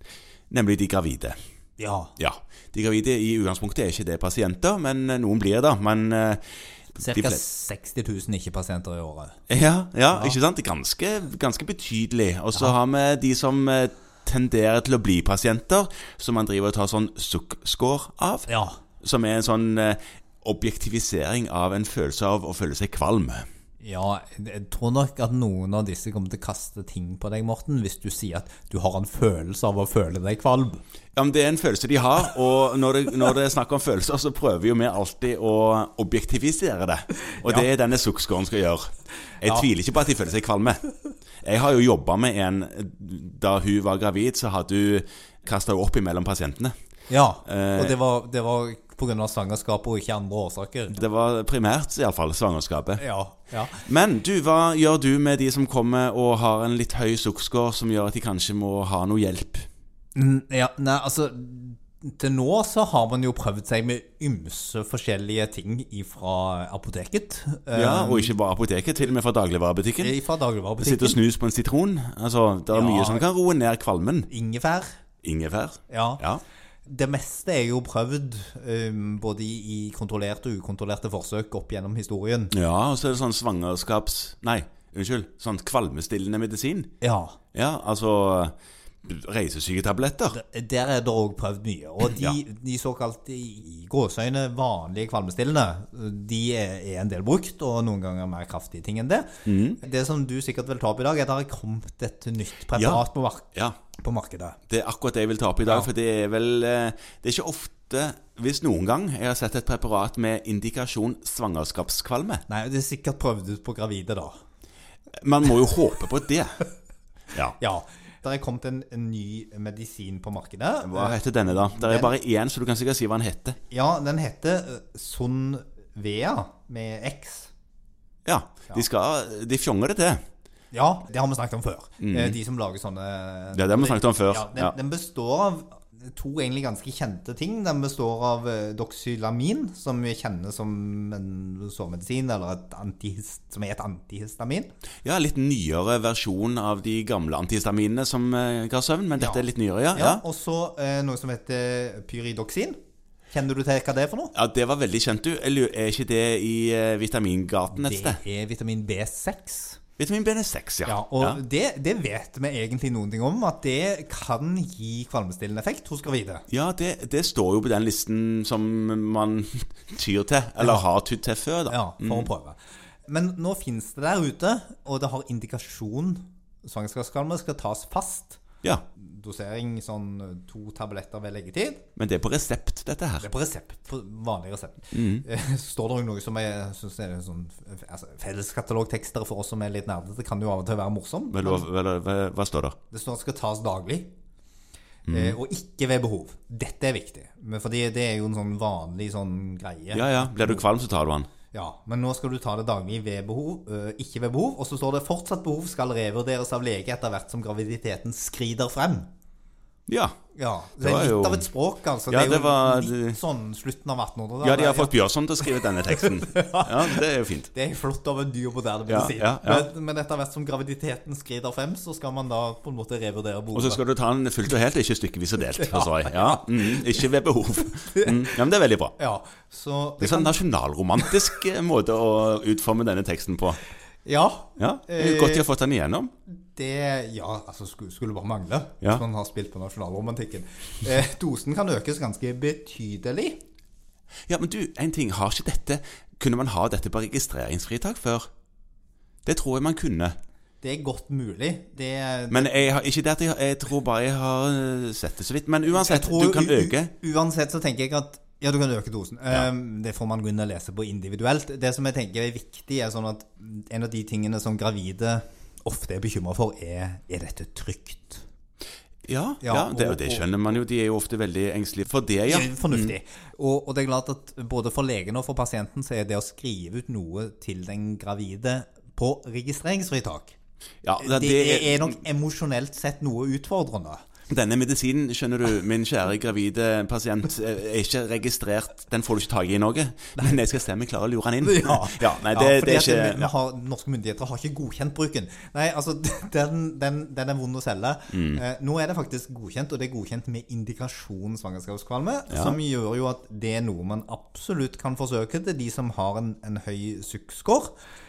Nemlig de gravide. Ja. Ja, de gravide i utgangspunktet er ikke det pasienter, men eh, noen blir det. Men eh, de Ca. fleste- 60 000 ikke-pasienter i året. ja, ja, ikke sant? Det er ganske, ganske betydelig. Og så har vi de som eh, tenderer til å bli pasienter, som man driver og tar sånn sukkscore av. Ja. Som er en sånn eh, objektivisering av en følelse av å føle seg kvalm. Ja, jeg tror nok at noen av disse kommer til å kaste ting på deg, Morten, hvis du sier at du har en følelse av å føle deg kvalm. Ja, men Det er en følelse de har, og når det, når det er snakk om følelser, så prøver jo vi alltid å objektivisere det. Og det er denne sukkscoren skal gjøre. Jeg tviler ikke på at de føler seg kvalme. Jeg har jo jobba med en Da hun var gravid, så hadde hun kasta opp imellom pasientene. Ja, Eh. og det var, det var på grunn av svangerskapet og ikke andre årsaker. Det var primært iallfall svangerskapet. Ja, ja. Men du, hva gjør du med de som kommer og har en litt høy sukkerskår som gjør at de kanskje må ha noe hjelp? Mm, Ja, nei, altså Til nå så har man jo prøvd seg med ymse forskjellige ting fra apoteket. eh, Ja, Og ikke bare apoteket, til og med fra dagligvarebutikken. Fra Sitte og dagligvarebutikken. snus på en sitron. Altså, Det er Ja. mye som kan roe ned kvalmen. Ingefær. Ingefær. Ja. Ja. Det meste er jo prøvd, eh, både i i kontrollerte og ukontrollerte forsøk opp gjennom historien. ja, og så er det sånn svangerskaps... Nei, unnskyld. Sånn kvalmestillende medisin. Ja. Ja, altså Reisesyketabletter. Der er det òg prøvd mye. Og de, Ja. de såkalt i gåseøyne vanlige kvalmestillende, de er er en del brukt, og noen ganger mer kraftige ting enn det. Mhm. Det som du sikkert vil ta opp i dag, er at det har kommet et nytt Ja. preparat på, mark Ja. på markedet. Det er akkurat det jeg vil ta opp i dag, Ja. for det er vel eh, Det er ikke ofte, hvis noen gang, jeg har sett et preparat med indikasjon svangerskapskvalme. Nei, det er sikkert prøvd ut på gravide, da. Man må jo håpe på det. Ja. Ja. Det er kommet en, en ny medisin på markedet. Hva heter denne, da? Det er bare én, så du kan sikkert si hva den heter. Ja, den heter eh, Sonvea med X. Ja, de skal De fjonger det til. Ja, det har vi snakket om før. Eh, De som lager sånne Ja, det har vi snakket om før. Ja, den, Ja. den består av to egentlig ganske kjente ting. Den består av eh, doxylamin, som vi kjenner som en sovemedisin, eller et antihist, som er et antihistamin. Ja, litt nyere versjon av de gamle antihistaminene som eh, ga søvn, men dette Ja. er litt nyere, ja. Ja, ja. Og så eh, noe som heter pyridoxin. Kjenner du til hva det er for noe? Ja, Det var veldig kjent, du. Jeg lurer- Er ikke det i eh, Vitamingaten et Det sted? er vitamin B6. Vitamin B6, ja. Ja, og Det, det vet vi egentlig noen ting om, at det kan gi kvalmestillende effekt hos gravide. Ja, det, det står jo på den listen som man tyr til, eller har tydd til før, da. Ja, for å prøve. Men nå finnes det der ute, og det har indikasjon. Svangerskapskvalme skal tas fast. Ja, Dosering sånn to tabletter ved leggetid. Men det er på resept, dette her. Det er på resept. På vanlig resept. Står det jo noe som jeg syns er en sånn altså, Felleskatalogtekster for oss som er litt nerdete, kan jo av og til være morsom. Vel, hva, vel, hva, hva står det? Det står at det skal tas daglig. Mm. eh, Og ikke ved behov. Dette er viktig. Men fordi det er jo en sånn vanlig sånn greie. Ja ja, blir du kvalm, så tar du den. Ja, men nå skal du ta det daglig ved behov, øh, ikke ved behov. Og så står det 'fortsatt behov skal revurderes av lege etter hvert som graviditeten skrider frem'. Ja. Ja, Det, var er litt jo- av et språk, altså. Ja, det er jo det var- litt sånn slutten av 1800-tallet. ja, de har fått Bjørson til å skrive denne teksten. Ja, Det er jo fint. Det er flott av en ny og moderne Ja, medisin. ja, ja. Men, men etter hvert som graviditeten skrider frem, så skal man da på en måte revurdere Og så behovet. skal du ta den fullt og helt, ikke stykkevis og delt. forstår jeg. Ja, mm, Ikke ved behov. Mm, ja, Men det er veldig bra. Ja, så Det er en sånn nasjonalromantisk eh, måte å utforme denne teksten på. Ja. Ja, det er Godt de har fått den igjennom. Det Ja, altså skulle, skulle bare mangle Ja. hvis man har spilt på nasjonalromantikken. Eh, dosen kan økes ganske betydelig. Ja, men du, en ting, har ikke dette Kunne man ha dette på registreringsfritak før? Det tror jeg man kunne. Det er godt mulig. Det Men jeg har, ikke det at jeg, jeg tror bare jeg har øh, sett det så vidt. Men uansett, tror- du kan u- u- øke. Uansett så tenker jeg at ja, du kan øke dosen. Ehm, Det får man gå inn og lese på individuelt. Det som jeg tenker er viktig, er sånn at en av de tingene som gravide ofte er bekymra for, er er dette trygt. Ja, ja, Ja, det, og- og det skjønner man jo. De er jo ofte veldig engstelige for det, ja. Mm. Fornuftig. Og, og det er klart at både for legen og for pasienten så er det å skrive ut noe til den gravide på registreringsfritak ja det, er, er nok emosjonelt sett noe utfordrende. Denne medisinen, skjønner du, min kjære gravide pasient, eh, er ikke registrert. Den får du ikke tak i i Norge. Men jeg skal se om jeg klarer å lure den inn. nei, det, fordi det at er ikke vi- vi har, Norske myndigheter har ikke godkjent bruken. Nei, altså, Den, den, den er vond å selge. Mm. Eh, nå er det faktisk godkjent, og det er godkjent med indikasjon svangerskapskvalme, Ja. som gjør jo at det er noe man absolutt kan forsøke til de som har en, en høy SUK-score.